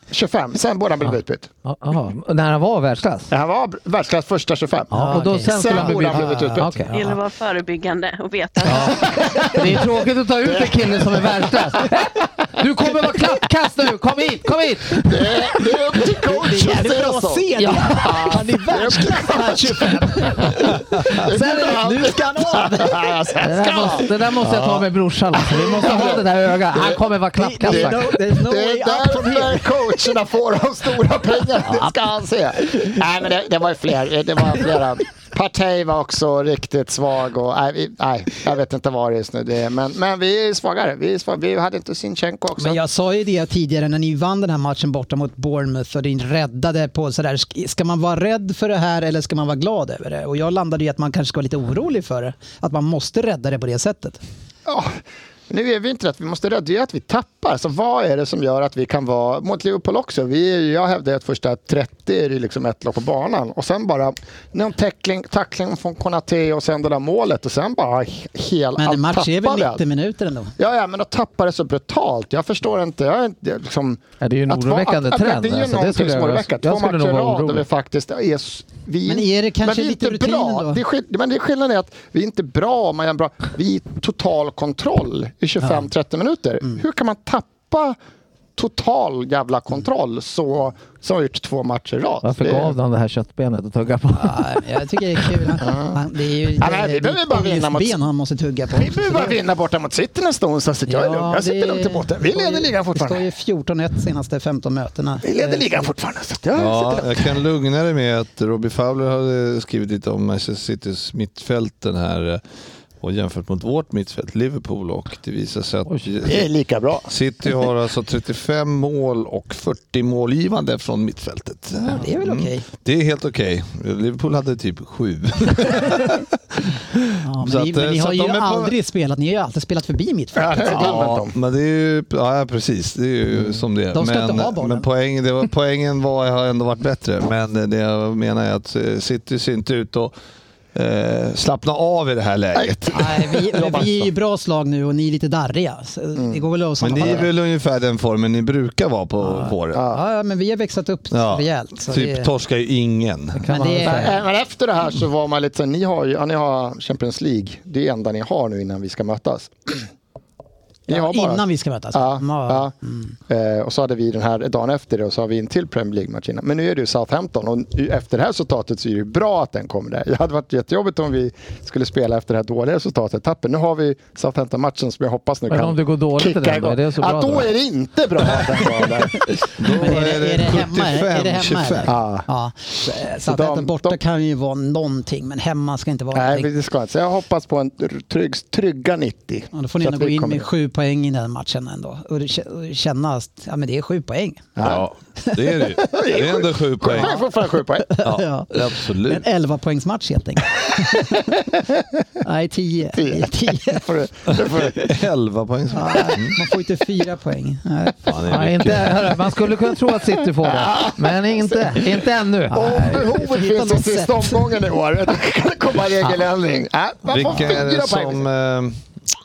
25, sen borde han blivit utbytt. Ja, aha. När han var världsklass? Han var världsklass första 25. Ja, och då okej. sen skulle Sen han borde han bli... blivit utbytt. Ja, okej, Det gäller ja. att vara förebyggande och veta. Det är tråkigt att ta ut en kille som är världsklass. Du kommer vara klappkast nu! Kom hit, kom hit! Det är- det är upp till Det coach är att jävligt säga bra att så. se det! Han är världsklass här 25! Sen är det, nu ska han av! Det där måste, det där måste jag ta med brorsan. Alltså. Vi måste ha det där ögat. Han kommer vara klappkast. Det- det- faktiskt. There's no Det way är out from here. därför coacherna får de stora pengarna, det ska han se. Nej, men det, det var ju fler. Det var flera. Partey var också riktigt svag. Och, nej, vi, nej, jag vet inte vad det är just nu. Det är, men, men vi är svagare. Vi, är svag, vi hade inte Sinchenko också. Men jag sa ju det tidigare när ni vann den här matchen borta mot Bournemouth och ni räddade på sådär. sk- Ska man vara rädd för det här eller ska man vara glad över det? Och jag landade i att man kanske ska vara lite orolig för det. Att man måste rädda det på det sättet. Ja, nu är vi inte rätt. Vi måste rädda det är att vi tappar. Så vad är det som gör att vi kan vara mot Liverpool också? Vi, är ju- jag hävdar att första 30 är det liksom ett lopp på banan och sen bara någon tackling, tackling från Konate och sen det där målet och sen bara he- hel Men en match är väl tappade 90 minuter ändå? Ja, ja, men att tappa det så brutalt. Jag förstår inte. Jag är inte liksom, Ja, det är ju en att vara- oroväckande att- att- trend, Det är ju alltså. Det någonting skulle som jag- oroväckar. jag Två skulle matcher i nog vara rad där vi orolig. faktiskt är... s- Vi, Men är det kanske men vi är lite inte rutinen bra. då? Det är skill- men det är skillnaden är att vi är inte bra om man gör en bra... Vi är total kontroll i 25-30 minuter. Mm. Hur kan man tappa total jävla kontroll så som har gjort två matcher i rad? Varför Det- gav han det här köttbenet att tugga på? Ja, jag tycker det är kul. Han- Han, det är ju Ja, men vi behöver bara vinna mot- ben han måste tugga på. Vi behöver bara vinna borta mot City nästa onsdag, så jag är lugn. Jag sitter det- lugnt i båten. Vi det står leder ju- ligan fortfarande. Det står ju 14-1 senaste 15 mötena. Eh, Vi leder ligan fortfarande. Så jag sitter Ja, lugnt. jag kan lugna dig med att Robbie Fowler hade skrivit lite om Manchester Citys mittfält den här eh, Och jämfört mot vårt mittfält, Liverpool, och det visar sig att Det är lika bra. City har alltså 35 mål och 40 målgivande från mittfältet. Mm. det är väl okej. Det är helt okej. Liverpool hade typ sju. Ja, Så men ni, att, eh, men ni så har att ju de är på- aldrig spelat, ni har ju alltid spelat förbi mittfältet. Ja, men det är ju, ja precis, det är ju som det är. Mm. De ska men, inte ha bollen. Men poäng, det var, poängen var, har ändå varit bättre. Men det jag menar är att eh, City ser inte ut att eh, slappna av i det här läget. Nej, vi, men vi är ju bra slag nu och ni är lite darriga. Så Mm. Det går väl att Men ni sammanfatta är det. väl ungefär den formen ni brukar vara på våren? Ja, ja, men vi har växlat upp rejält. Så typ det, torskar ju ingen. men det är, Även Eh, efter det här så var man lite så här, ni har ju, ja, ni har Champions League, det är det enda ni har nu innan vi ska mötas. Ni har bara- innan vi ska mötas. Ja, Ja. ja. Eh, och så hade vi den här dagen efter det och så har vi en till Premier League-match innan. Men nu är det ju Southampton och nu- efter det här resultatet så är det ju bra att den kommer där. Det hade varit jättejobbigt om vi skulle spela efter det här dåliga resultatet. Tappen. Nu har vi Southampton-matchen som jag hoppas nu Men kan om det går dåligt i kicka den då? igång. Är det så bra ja, då då? är det inte bra att den var där. Då Men är det, är det hemma? Är det- är det hemma? 75-25. eller? Ja. Ja. Så att de- äta borta de- kan ju vara någonting, men hemma ska inte vara Nej, någonting. men det ska jag inte. Så jag hoppas på en trygg, trygga 90. Ja, då får ni Så ändå att gå vi in kommer- med sju poäng i den matchen ändå och det kä- och känna att ja, men det är sju poäng. Ja, det är det ju. Det är ändå sju poäng. Jag får fan sju poäng. Ja, absolut. En 11 poängsmatch helt enkelt. Nej, 10. Tio. Det får du- det får du- 11 poäng. Man får inte fyra poäng. Nej. Fan, det är Ja, mycket. inte, hörru, man skulle kunna tro att City får det, men inte, inte ännu. Om behovet hitta finns i något sista sätt. omgången i år, då kan det komma regeländring. Äh, man får Vilka fyra är, det poäng. som, eh,